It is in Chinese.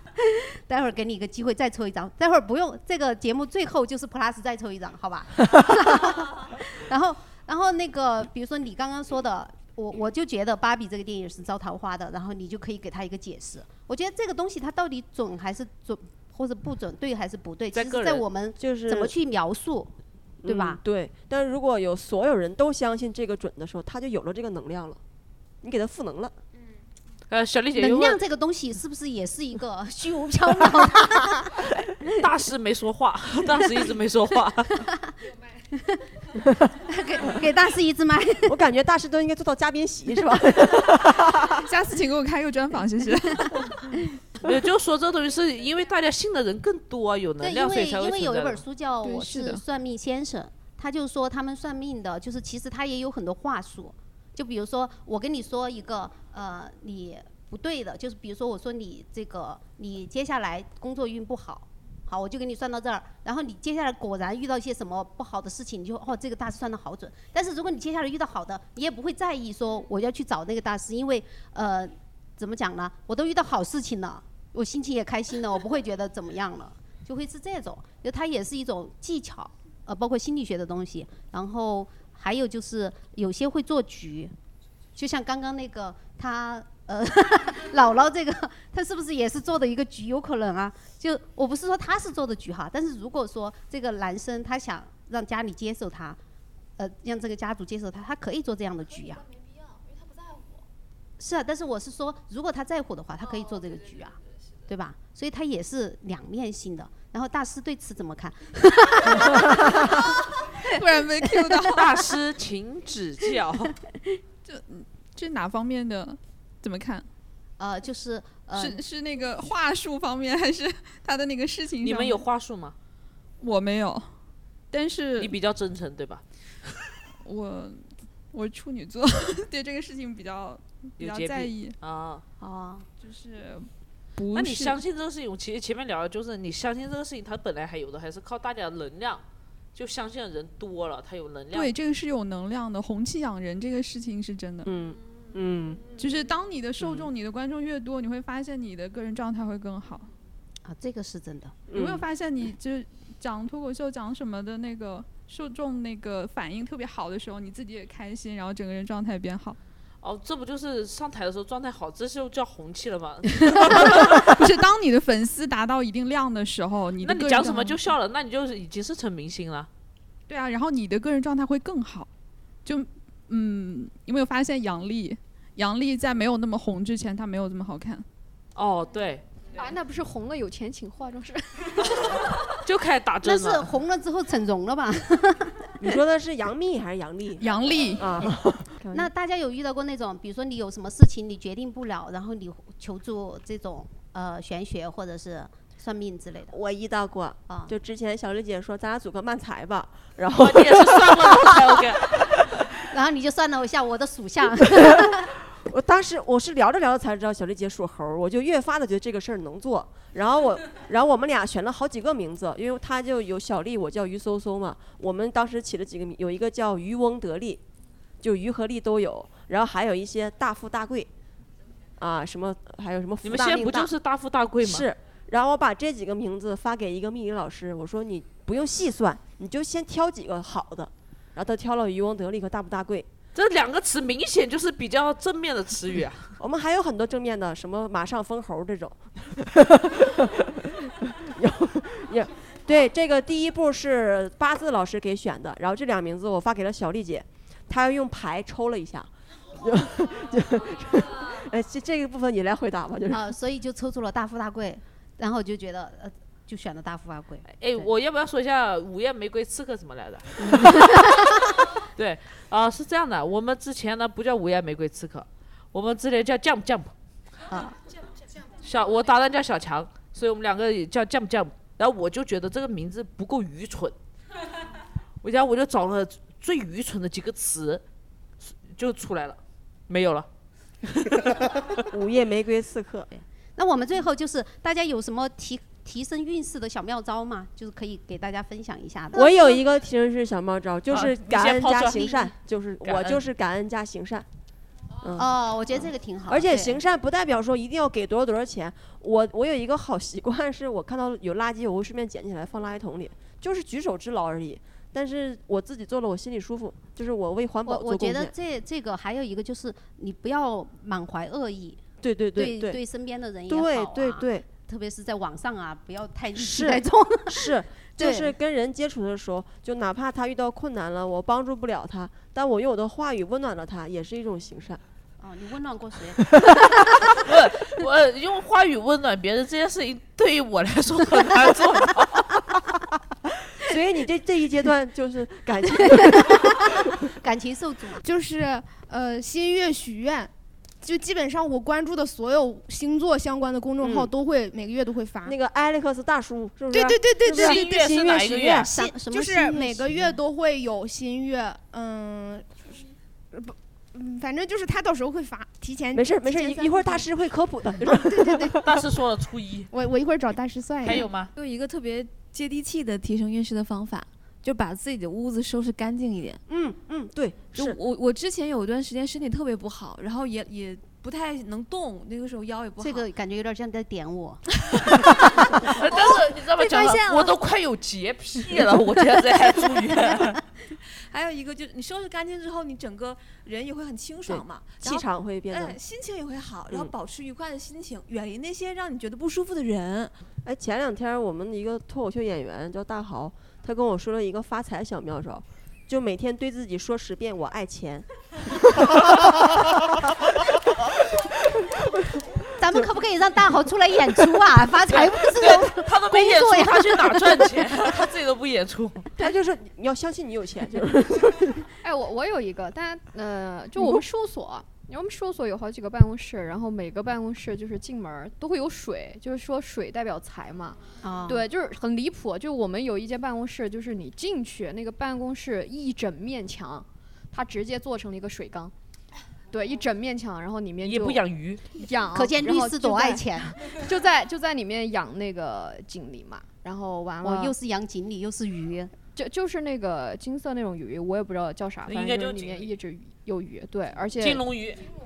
待会儿给你一个机会再抽一张，待会儿不用这个节目最后就是 plus 再抽一张，好吧？ 然后然后那个比如说你刚刚说的，我我就觉得芭比这个电影是招桃花的，然后你就可以给他一个解释。我觉得这个东西它到底准还是准，或者不准，对还是不对，其在实个在人我们就是怎么去描述，对嗯？吧对，但如果有所有人都相信这个准的时候，他就有了这个能量了，你给他赋能了。呃，小丽姐又嗯能量问，这个东西是不是也是一个虚无缥缈的？大师没说话， 大师一直没说 话。给给大师一支麦。 我感觉大师都应该坐到嘉宾席是 吧？下次请给我开个专访，谢谢。也就说这东西是因为大家信的人更多啊，有对，能因量，所为以才会因为存有一在本的书叫《对我是是的算命先生》，他就说他们算命的，就是其实他也有很多话术，就比如说我跟你说一个呃你不对的，就是比如说我说你这个你接下来工作运不好。好，我就给你算到这儿，然后你接下来果然遇到一些什么不好的事情，你就哦，这个大师算的好准。但是如果你接下来遇到好的，你也不会在意说我要去找那个大师，因为呃，怎么讲呢？我都遇到好事情了，我心情也开心了，我不会觉得怎么样了，就会是这种。就它也是一种技巧，呃，包括心理学的东西。然后还有就是有些会做局，就像刚刚那个他呃 姥姥这个，他是不是也是做的一个局？有可能啊。就我不是说他是做的局哈，但是如果说这个男生他想让家里接受他，呃，让这个家族接受他，他可以做这样的局呀、是啊，但是我是说，如果他在乎的话，他可以做这个局啊，对吧？所以他也是两面性的。然后大师对此怎么看？突然被 Q 到大师，请指 教。这这哪方面的？怎么看？呃，就是呃，是是那个话术方面，还是他的那个事情上？你们有话术吗？我没有，但是你比较真诚，对吧？我我处女座， 对这个事情比较 比有较洁在癖意啊。哦，就是不那你是相信这个事情？我其实前面聊的就是你相信这个事情，它本来还有的还是靠大家能量，就相信的人多了，它有能量。对，这个是有能量的，红气养人这个事情是真的。嗯嗯，就是当你的受嗯众、你的观众越多，你会发现你的个人状态会更好。啊，这个是真的。嗯有没有发现，你就是讲脱口秀、讲什么的那个受众那个反应特别好的时候，你自己也开心，然后整个人状态变好。哦，这不就是上台的时候状态好，这就叫红气了 吗？不是，当你的粉丝达到一定量的时候，你那的你个人讲什么状态就笑了，那你就是已经是成明星了。 对啊，然后你的个人状态会更好。就嗯，有没有发现杨笠？杨笠在没有那么红之前，她没有这么好看。哦，对，啊，那不是红了有钱请化 妆师？ 就开始打那针是了。红了之后整容了吧？ 你说的是杨幂还是杨丽？杨丽啊，那大家有遇到过那种，比如说你有什么事情你决定不了，然后你求助这种呃玄学或者是算命之类的？我遇到过 啊，就之前小丽姐说咱俩组个漫才吧，然后哦你也是算过的才 OK。然后你就算了一下我的属 相， 我当时我是聊着聊着才知道小丽姐属猴儿，我就越发的觉得这个事儿能做。然后我，然后我们俩选了好几个名字，因为她就有小丽，我叫于搜搜嘛。我们当时起了几个名，有一个叫渔翁得利，就鱼和利都有，然后还有一些大富大贵，啊，什么还有什么福你们大现在命不大就是大富大贵吗？是，然后我把这几个名字发给一个命理老师，我说你不用细算，你就先挑几个好的。然后他挑了渔翁得利和大富大贵，这两个词明显就是比较正面的词语啊。 我们还有很多正面的，什么马上封侯这种。有有，对，这个第一步是八字老师给选的，然后这两名字我发给了小丽姐，她用牌抽了一下，就就， 呃，这这个部分你来回答吧，就是。啊，所以就抽出了大富大贵，然后就觉得呃，就选了大富大贵。哎，我要不要说一下午夜玫瑰刺客什么来着？ 对，啊、是这样的，我们之前呢不叫午夜玫瑰刺客，我们之前叫 Jump Jump，啊，小我搭档叫小强，所以我们两个也叫 Jump Jump，然后我就觉得这个名字不够愚蠢，我然后我就找了最愚蠢的几个词，就出来了，没有了。午夜玫瑰刺客，那我们最后就是大家有什么提提升运势的小妙招吗？就是可以给大家分享一下的。我有一个提示是小妙招，就是啊你感先恩抛出加来行善，就是感我恩就是感恩加行善。嗯、哦，我觉得这个挺好。而且对行善不代表说一定要给多少多少钱。我我有一个好习惯，是我看到有垃圾，我会顺便捡起来放垃圾桶里，就是举手之劳而已。但是我自己做了，我心里舒服，就是我为环保我做我贡献。觉得这这个还有一个就是你不要满怀恶意，对对对对对身边的人也好、对啊、对对，特别是在网上啊，不要太意气是 太重。 是，对就是跟人接触的时候，就哪怕他遇到困难了，我帮助不了他，但我用我的话语温暖了他，也是一种行善。哦，你温暖过谁？ 呃我我用话语温暖别人这件事情，对于我来说很难 做到。所以你这这一阶段 就是感 情感情受阻，就是呃新月许愿，就基本上我关注的所有星座相关的公众号嗯都会、每个月都会发。那个艾利克斯大叔是不是？对对对对是不对是对对，新月许愿，新就是每个月都会有新月，嗯，不，嗯反正就是他到时候会发，提前没事儿没事儿，提前一三一会儿天大师会科普的。大师说了初一， 我我一会儿找大师算一下。还有吗？有一个特别接地气的提升运势的方法，就把自己的屋子收拾干净一点。嗯嗯，对，就我我之前有一段时间身体特别不好，然后也也不太能动，那个时候腰也不好。这个感觉有点像在点我。但是 啊你知道吗？被讲发到现了我都快有洁癖了，我现在还住院。 还有一个就是你收拾干净之后，你整个人也会很清爽嘛，对然后气场会变得哎，心情也会好，然后嗯保持愉快的心情，远离那些让你觉得不舒服的人。哎，前两天我们的一个脱口秀演员叫大豪，他跟我说了一个发财小妙招，就每天对自己说十遍“我爱钱”。 咱们可不可以让大豪出来演出啊？发财不 是对他都没演出工作呀，他去哪儿赚钱？ 他自己都不演出。他就是你要相信你有钱，就是哎，我我有一个，但呃，就你我不们事务所，我们事务所有好几个办公室，然后每个办公室就是进门儿都会有水，就是说水代表财嘛。啊对，就是很离谱。就我们有一间办公室，就是你进去那个办公室一整面墙，它直接做成了一个水缸。对，一整面墙，然后里面也就不养鱼养，可见然律后师就多爱在钱， 就在就在里面养那个锦鲤嘛，然后完了我又是养锦鲤又是鱼，就就是那个金色那种鱼，我也不知道叫啥，应反该就正就是里锦面鲤一直有鱼，对，而且金龙鱼，